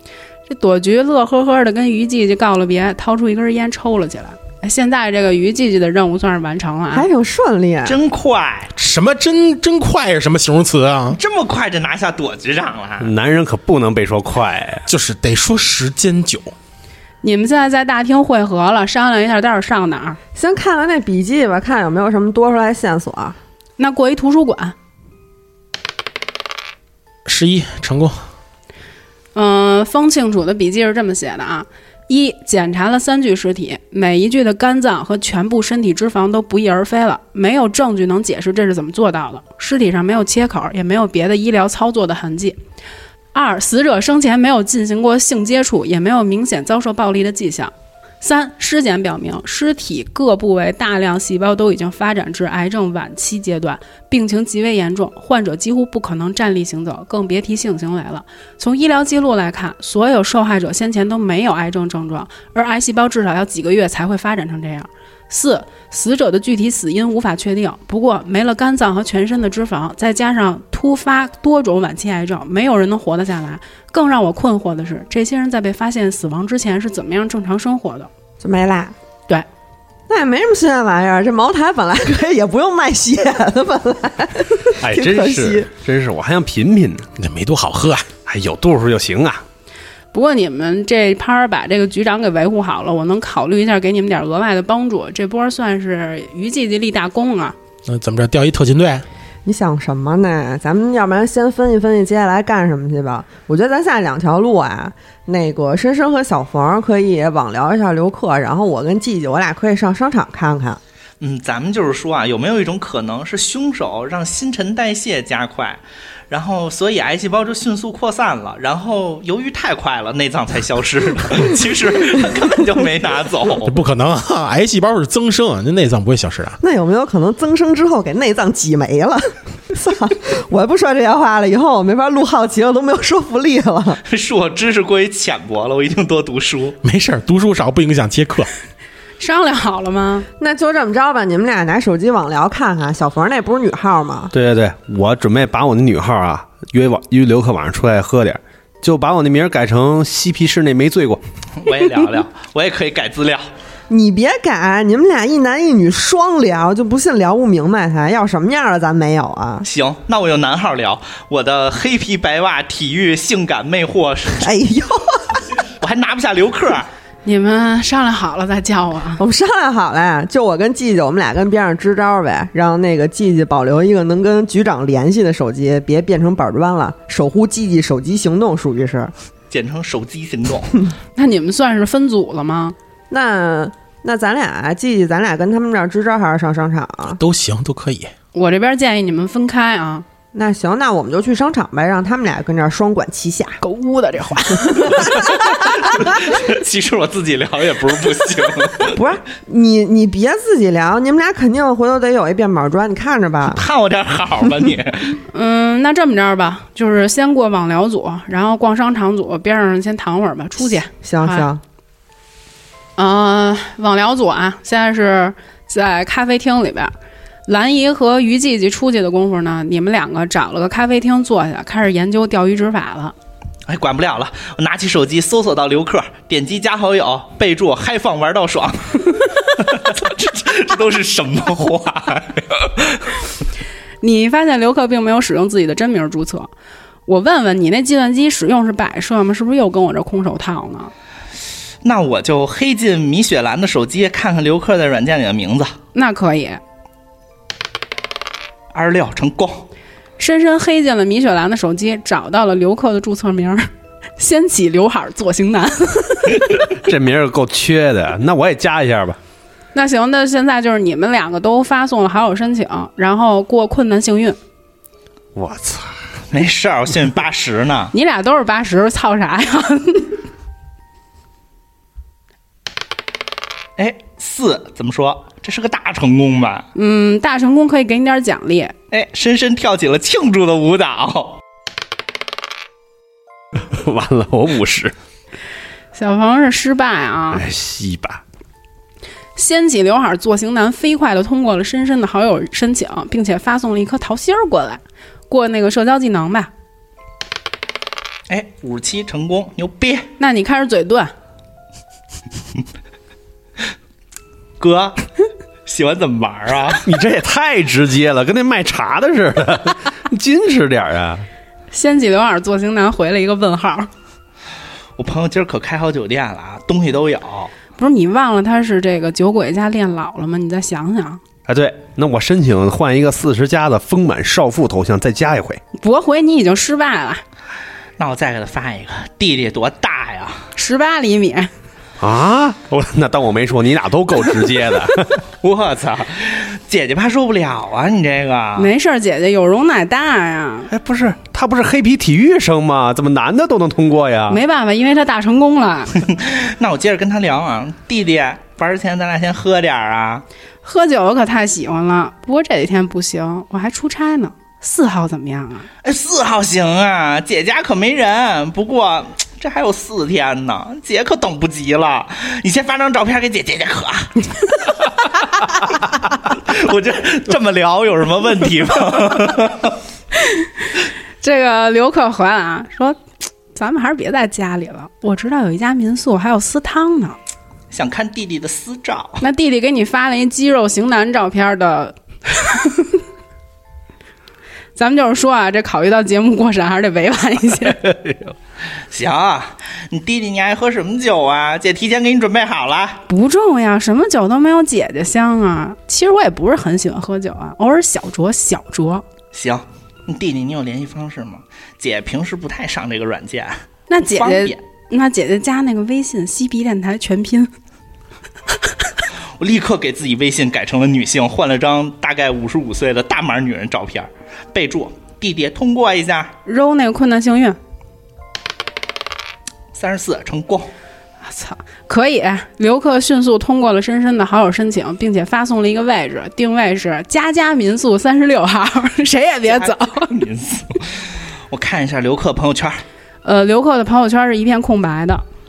这朵菊乐呵呵的跟于季季告了别，掏出一根烟抽了起来。哎现在这个于季季的任务算是完成了啊 还。挺顺利。真快，什么真真快是什么形容词啊？这么快就拿下躲局长了，男人可不能被说 快，就是得说时间久。你们现在在大厅汇合了，商量一下待会儿上哪儿。先看看那笔记吧，看有没有什么多出来的线索。那过一图书馆，十一成功，嗯，方庆楚的笔记是这么写的啊：一、检查了三具尸体，每一具的肝脏和全部身体脂肪都不翼而飞了，没有证据能解释这是怎么做到的。尸体上没有切口，也没有别的医疗操作的痕迹。二、死者生前没有进行过性接触，也没有明显遭受暴力的迹象。三、尸检表明，尸体各部位大量细胞都已经发展至癌症晚期阶段，病情极为严重，患者几乎不可能站立行走，更别提性行为了。从医疗记录来看，所有受害者先前都没有癌症症状，而癌细胞至少要几个月才会发展成这样。四，死者的具体死因无法确定，不过没了肝脏和全身的脂肪，再加上突发多种晚期癌症，没有人能活得下来。更让我困惑的是，这些人在被发现死亡之前是怎么样正常生活的？就没啦。对，那也没什么新鲜玩意儿。这茅台本来可以，也不用卖血的，本来哎，挺可真惜是真是，我还想品品呢，那没多好喝啊。哎，有度数就行啊。不过你们这拍儿把这个局长给维护好了，我能考虑一下给你们点额外的帮助。这波算是于季季立大功啊！那怎么着？调一特勤队？ 你想什么呢？咱们要不然先分析分析接下来干什么去吧。我觉得咱下两条路啊，那个深深和小冯可以网聊一下刘克，然后我跟季季，我俩可以上商场看看。嗯，咱们就是说啊，有没有一种可能是凶手让新陈代谢加快，然后所以癌细胞就迅速扩散了，然后由于太快了，内脏才消失了。其实他根本就没拿走这。不可能啊！癌细胞是增生啊，那内脏不会消失啊。那有没有可能增生之后给内脏挤没了？ 操！我不说这些话了，以后我没法录好奇了，都没有说服力了。是我知识过于浅薄了，我一定多读书。没事儿，读书少不影响接客。商量好了吗？ 那就这么着吧，你们俩拿手机网聊看看，小冯那不是女号吗？对对对，我准备把我那女号啊约晚约刘克晚上出来喝点儿，就把我那名儿改成嬉皮士那没醉 过。我也聊聊，我也可以改资料。你别改，你们俩一男一女双聊，就不信聊不明白他要什么样的，咱没有 啊。行，那我用男号聊我的黑皮白袜、体育、性感、魅惑，哎呦，我还拿不下刘克。你们商量好了再叫我啊。我们商量好了，就我跟季季，我们俩跟边上支招呗，让那个季季保留一个能跟局长联系的手机，别变成板砖了，守护季季手机行动，属于是。简称手机行动，那你们算是分组了吗？那那咱俩季季，咱俩跟他们这儿支招还是上商场啊？都行，都可以。我这边建议你们分开啊。那行，那我们就去商场呗，让他们俩跟这儿双管齐下。狗屋的这话， 其实我自己聊也不是不 行。不是你，你别自己聊，你们俩肯定回头得有一变板砖，你看着吧。看我点好吧你，嗯，那这么着吧，就是先过网聊组，然后逛商场组，边上先躺会儿吧，出去。行哎行，呃，网聊组啊，现在是在咖啡厅里边。兰姨和于季季出去的功夫呢，你们两个找了个咖啡厅坐下，开始研究钓鱼执法了。 哎，管不了了，我拿起手机搜索到刘克，点击加好友，备注嗨放玩到爽。这 这这都是什么话？你发现刘克并没有使用自己的真名注册。我问问你，那计算机使用是摆设吗？是不是又跟我这空手套呢？ 那我就黑进米雪兰的手机，看看刘克在软件里的名字，那可以，二十六成功。深深黑进了米雪兰的手机，找到了刘克的注册名儿，掀起刘海儿左行男。 这名儿够缺的，那我也加一下吧。那行，那现在就是你们两个都发送了好友申请，然后过困难幸运，我操，没事儿，我幸运八十 呢。你俩都是八十，操啥呀？ 哎，四怎么说？这是个大成功吧？嗯，大成功可以给你点奖励。哎，深深跳起了庆祝的舞 蹈。完了，我五十，小鹏是失败啊，哎，西吧，掀起刘海儿坐行男飞快地通过了深深的好友申请，并且发送了一颗桃心儿过来，过那个社交技能吧。哎，五十七成功，牛逼！那你开始嘴遁，哥，喜欢怎么玩啊？你这也太直接了，跟那卖茶的似的， 你矜持点儿啊！掀起刘海儿坐行男回了一个问号。我朋友今儿可开好酒店了啊，东西都有。不是你忘了他是这个酒鬼加练老了吗？你再想想，哎，对，那我申请换一个四十加的丰满少妇头像，再加一回。驳回你已经失败了，那我再给他发一个，弟弟多大呀？十八厘米。啊， 我那当我没说，你俩都够直接的。我操，姐姐怕受不了啊！你这个没事儿，姐姐有容乃大呀。哎，不是， 他不是黑皮体育生吗？怎么男的都能通过呀？没办法，因为他大成功了。 那我接着跟他聊啊，弟弟玩之前咱俩先喝点儿啊。喝酒我可太喜欢了，不过这几天不行，我还出差呢。四号怎么样啊？哎，四号行啊，姐家可没人，不过。这还有四天呢，姐可等不及了。你先发张照片给姐姐姐可。 我这这么聊有什么问题吗？这个刘可回来啊，说咱们还是别在家里了。我知道有一家民宿还有私汤呢。想看弟弟的私照，那弟弟给你发了一肌肉型男照片的。 咱们就是说啊，这考虑到节目过审，还是得委婉一 些。行，你弟弟你爱喝什么酒啊？姐提前给你准备好了。不重要，什么酒都没有姐姐香啊。其实我也不是很喜欢喝酒啊，偶尔小酌小酌。行，你弟弟你有联系方式吗？姐平时不太上这个软件，那姐方姐便。那姐姐加那个微信“西皮电台”全拼，我立刻给自己微信改成了女性，换了张大概五十五岁的大码女人照片，备注地点通过一下，揉那个困难幸运，三十四成功。我操，可以！刘克迅速通过了深深的好友申请，并且发送了一个位置，定位是佳佳民宿三十六号， 谁也别走。民宿，我看一下刘克朋友圈。呃，刘克的朋友圈是一片空白的。